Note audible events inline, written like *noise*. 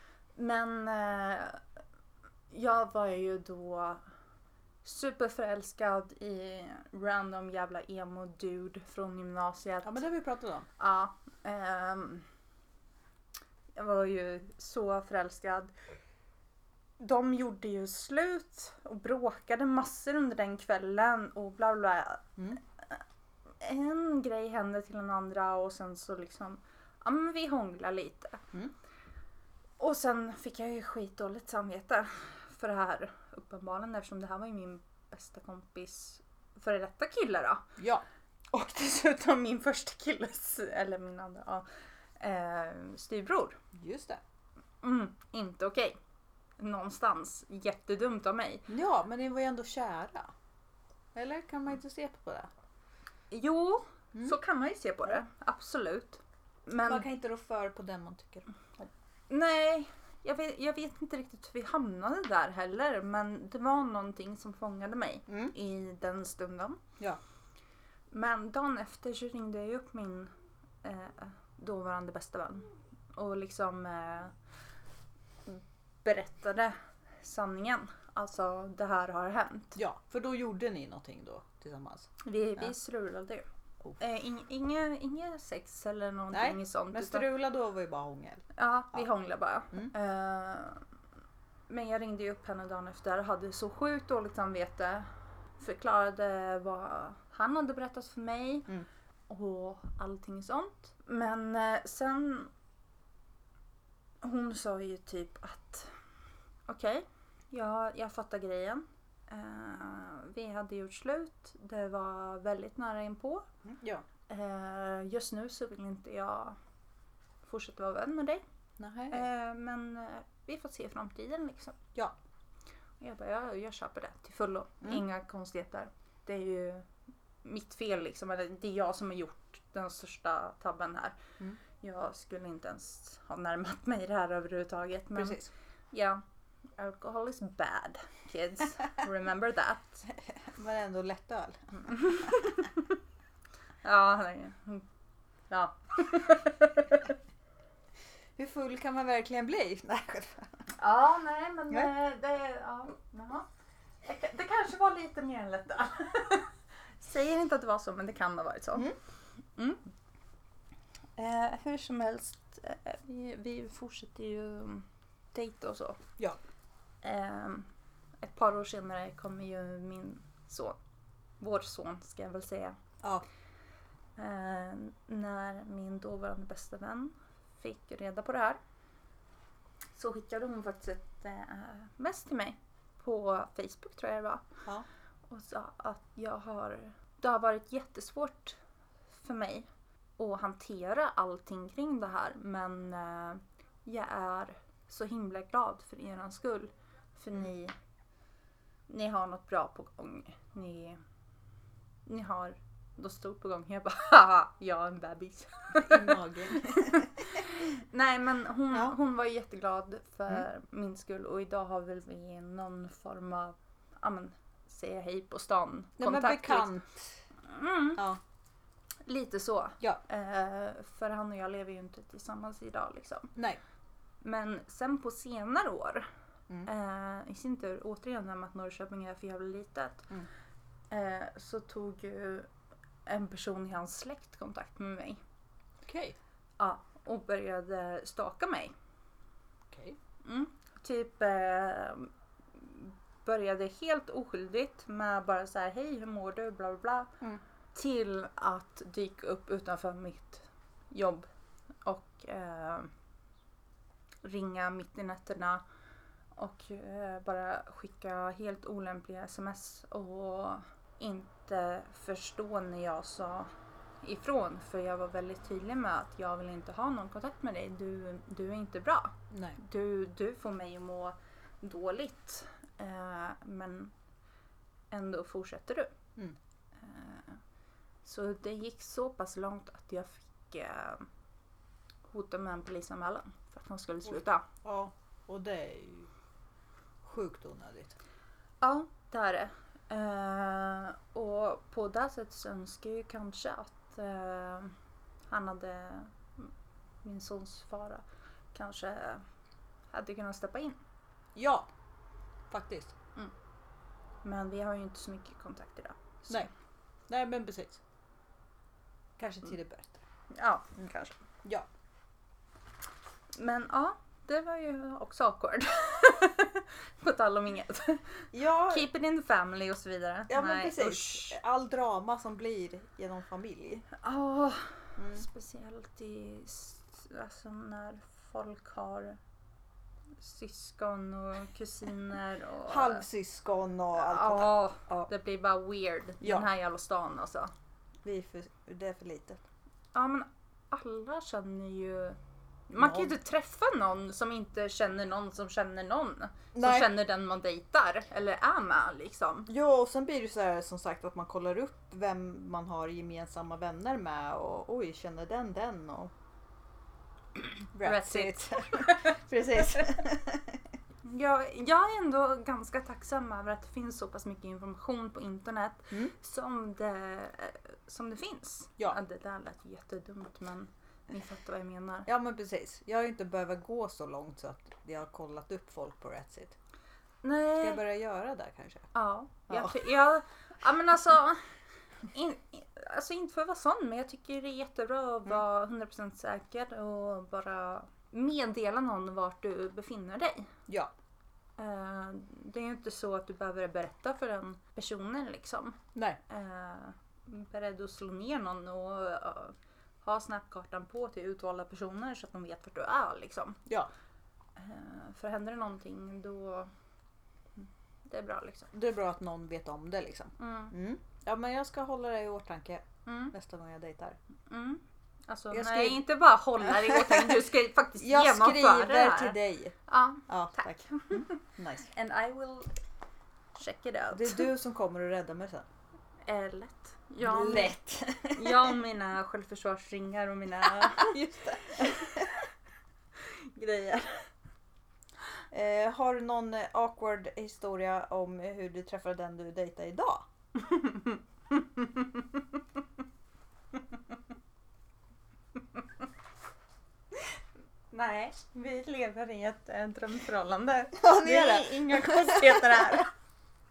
men eh, jag var ju då superförälskad i random jävla emo-dude från gymnasiet. Ja, men det har vi pratat om. Ja, ehm, jag var ju så förälskad. De gjorde ju slut och bråkade massor under den kvällen och bla bla. Mm. En grej hände till den andra och sen så liksom, ja men vi hånglade lite. Mm. Och sen fick jag ju skitdåligt samvete för det här uppenbarligen eftersom det här var ju min bästa kompis före detta kille då. Ja. Och dessutom min första killes, eller min andra, ja, eh, styvbror. Just det. Mm, inte okej. Någonstans. Jättedumt av mig. Ja, men ni var ju ändå kära. Eller kan man inte se på det? Jo, Mm. så kan man ju se på det. Absolut. Men Man kan inte rå för på den man tycker om. nej, jag vet, jag vet inte riktigt hur vi hamnade där heller. Men det var någonting som fångade mig Mm. i den stunden. Ja. Men dagen efter så ringde jag ju upp min eh, dåvarande bästa vän och liksom eh, berättade sanningen. Alltså det här har hänt. Ja, för då gjorde ni någonting då tillsammans. Vi, Ja. vi strulade ju. Oh. Eh, ing- inget inget sex eller någonting sånt. Men utan- strula då var ju bara hångel. Ja, vi Ja. hånglade bara. Mm. Eh, men jag ringde ju upp henne dagen efter och hade så sjukt dåligt samvete. Förklarade vad han hade berättat för mig Mm. och allting sånt. Men eh, sen... Hon sa ju typ att okej, jag, jag fattar grejen. Eh, vi hade gjort slut, det var väldigt nära inpå. Ja. Eh, just nu så vill inte jag fortsätta vara vän med dig. Nej. Eh, men eh, vi får se i framtiden liksom. Ja. Och jag bara, jag, jag köper det till fullo. Mm. Inga konstigheter. Det är ju mitt fel liksom. Eller det är jag som har gjort den största tabben här. Mm. Jag skulle inte ens ha närmat mig det här överhuvudtaget. Men Precis. ja, alcohol is bad *laughs* kids. Remember that. Men ändå lättöl. Ja, nej. Mm. ja. Hur full kan man verkligen *laughs* bli? Nej, ja nej men Ja. eh, det, ja, jaha. det, ka- det kanske var lite mer än lätt *laughs* Säger inte att det var så men det kan ha varit så. Mm. Mm. Eh, hur som helst, eh, vi, vi fortsätter ju dejta och så. Ja. Eh, ett par år senare kommer ju min son, vår son ska jag väl säga, Ja. Eh, när min dåvarande bästa vän fick reda på det här så skickade hon faktiskt ett eh, mess till mig på Facebook tror jag det var Ja. och sa att jag har, det har varit jättesvårt för mig att hantera allting kring det här men eh, jag är så himla glad för er skull för ni, ni har något bra på gång. Ni, ni har något stort på gång. Jag bara *laughs* haha, jag är en bebis. I magen. Nej men hon, Ja. Mm. hon var ju jätteglad för min skull och idag har väl vi någon form av, ja men säga hej på stan liksom. Nej, men bekant. Mm, Ja. lite så. Ja. Eh, för han och jag lever ju inte tillsammans idag liksom. Nej. Men sen på senare år, Mm. eh, i sin tur återigen det här med att Norrköping är för jävla litet, Mm. eh, så tog ju en person i hans släkt kontakt med mig Okej. ja, och började staka mig. Okej. Mm. Typ eh, började helt oskyldigt med bara så här hej hur mår du bla bla bla. Mm. Till att dyka upp utanför mitt jobb och eh, ringa mitt i nätterna Och eh, bara skicka helt olämpliga sms och inte förstå när jag sa ifrån. För jag var väldigt tydlig med att jag vill inte ha någon kontakt med dig. Du, du är inte bra. Nej. Du, du får mig att må dåligt. Eh, men ändå fortsätter du. Mm. Eh, så det gick så pass långt att jag fick eh, hota med en polisanmälan för att han skulle sluta. Ja, och det är ju sjukt onödigt. Ja, det är det. Eh, och på det sättet så önskar jag ju kanske att eh, han hade, min sons fara, kanske hade kunnat steppa in. Ja, faktiskt. Men vi har ju inte så mycket kontakt idag. Så. Nej. Nej, men precis. Kanske till det bättre. Ja, Mm. kanske. Ja. Men ja, det var ju också awkward. *laughs* på tal om inget. Ja, Keep it in the family och så vidare. ja men Nej, precis. usch. All drama som blir genom familj. Ja, Mm. Speciellt i, s- alltså när folk har syskon och kusiner och... Halvsyskon och allt sånt där. Ja, Ja, det blir bara weird. Ja. Den här jävla stan alltså. vi är för, det är för litet. Ja men alla känner ju... Man kan ju Någon. inte träffa någon som inte känner någon som känner någon. Som Nej. känner den man dejtar eller är med liksom. Ja, och sen blir det så här som sagt att man kollar upp vem man har gemensamma vänner med och oj, känner den den och... That's *laughs* precis. Jag, jag är ändå ganska tacksam över att det finns så pass mycket information på internet Mm. som, det, som det finns. Ja. det där lät jättedumt men ni fattar vad jag menar. Ja men precis. Jag har ju inte behövt gå så långt så att jag har kollat upp folk på Ratsit. Ska Nej, jag börja göra det kanske? ja. Ja. Jag, ty- jag, ja men alltså, in, in, alltså inte för att vara sån men jag tycker det är jättebra Mm. att vara 100% säker och bara meddela någon vart du befinner dig. Ja. Eh, Det är ju inte så att du behöver berätta för den personen liksom. Nej. eh, beredd att slå ner någon och eh, ha snapkartan på till utvalda personer så att de vet vart du är. Liksom. Ja. Eh, för händer det någonting då... Det är bra liksom. Det är bra att någon vet om det liksom. Mm, Mm. Ja men jag ska hålla det i åtanke mm, nästa gång jag dejtar. mm. Alltså, Jag nej, skri- inte bara hålla det i åtanke, du ska ju *laughs* faktiskt Jag genomföra det skriver här. till dig. Ja, Ja, Tack. tack. *laughs* Mm. Nice. and I will check it out. Det är du som kommer och räddar mig sen. Eh, lätt. Jag, och- *laughs* Lätt. jag och mina självförsvarsringar och mina Just det. grejer. Eh, har du någon eh, awkward historia om hur du träffade den du dejtar idag? *laughs* Nej, vi lever i ett eh, drömförhållande. *laughs* Ja, Det är inga konstigheter här.